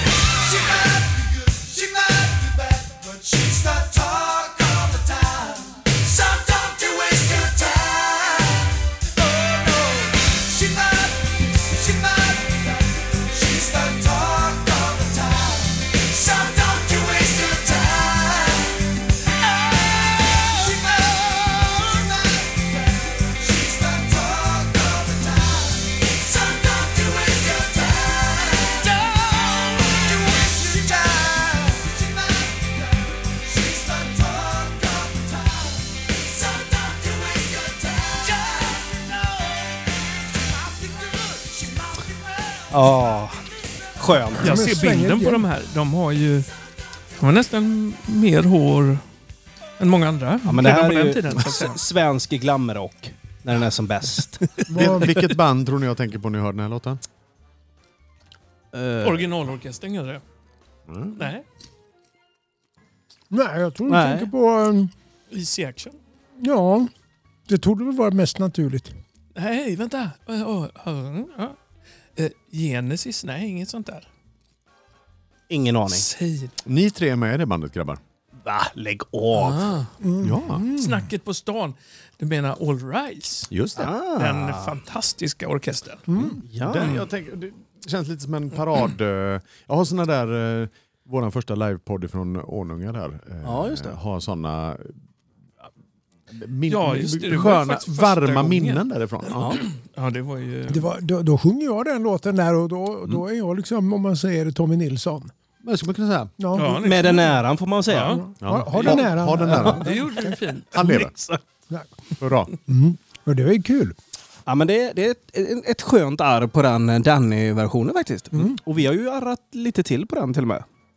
good, she might be bad, but she's the talk all the time. So don't you waste your time. Oh no, she might be good, she might be bad, but she's the talk all the time. So don't you waste your time. Oh, She might, she might be bad, but she's the talk all the time. So don't you waste your time. Don't you waste your time. She might be bad, she's the talk all the time. So don't you waste your time. No, she might be good, she might be bad. Ja, skönt. Jag men ser svänger bilden på igen. de här. De har ju de har nästan mer hår än många andra. Ja, men det här Redan på är ju den tiden, så att säga. s- svensk glamrock. När den är som bäst. Vil- Vilket band tror ni jag tänker på när jag hör den här låten? Eh, Originalorkestern gör det. Nej, Nej, jag tror du Nej. tänker på... um, Easy Action. Ja, det torde väl vara mest naturligt. Nej, vänta. Eh, oh, oh, oh. Eh, Genesis? Nej, inget sånt där. ingen aning. Säg Ni tre är med i det bandet grabbar. Va? Lägg av. ah, Mm. Ja, Snacket på stan. Du menar All Rise? just det. Den fantastiska orkestern. Ah. Mm. Ja. Den, jag tänker, det känns lite som en parad... eh, Jag har såna där... eh, Vår första livepodd från Ånunga där. eh, Ja, just det. Har såna... eh, Min, Ja, just det. Det var ju sköna, faktiskt första varma gången. minnen därifrån. Ja. Ja, det var ju... Det var, då, då sjunger jag den låten där och då, då är jag liksom, om man säger Tommy Nilsson. Men skulle man kunna säga. Ja. Ja, det- Mm. Med den äran får man säga. Ja, Har, har den här. Har den här. det gjorde du fint. Han lever. Hurra. Och det var ju kul. Ja, men det, det är ett, ett skönt arr på den eh, Danny-versionen faktiskt. Och vi har ju arrat lite till på den till och med.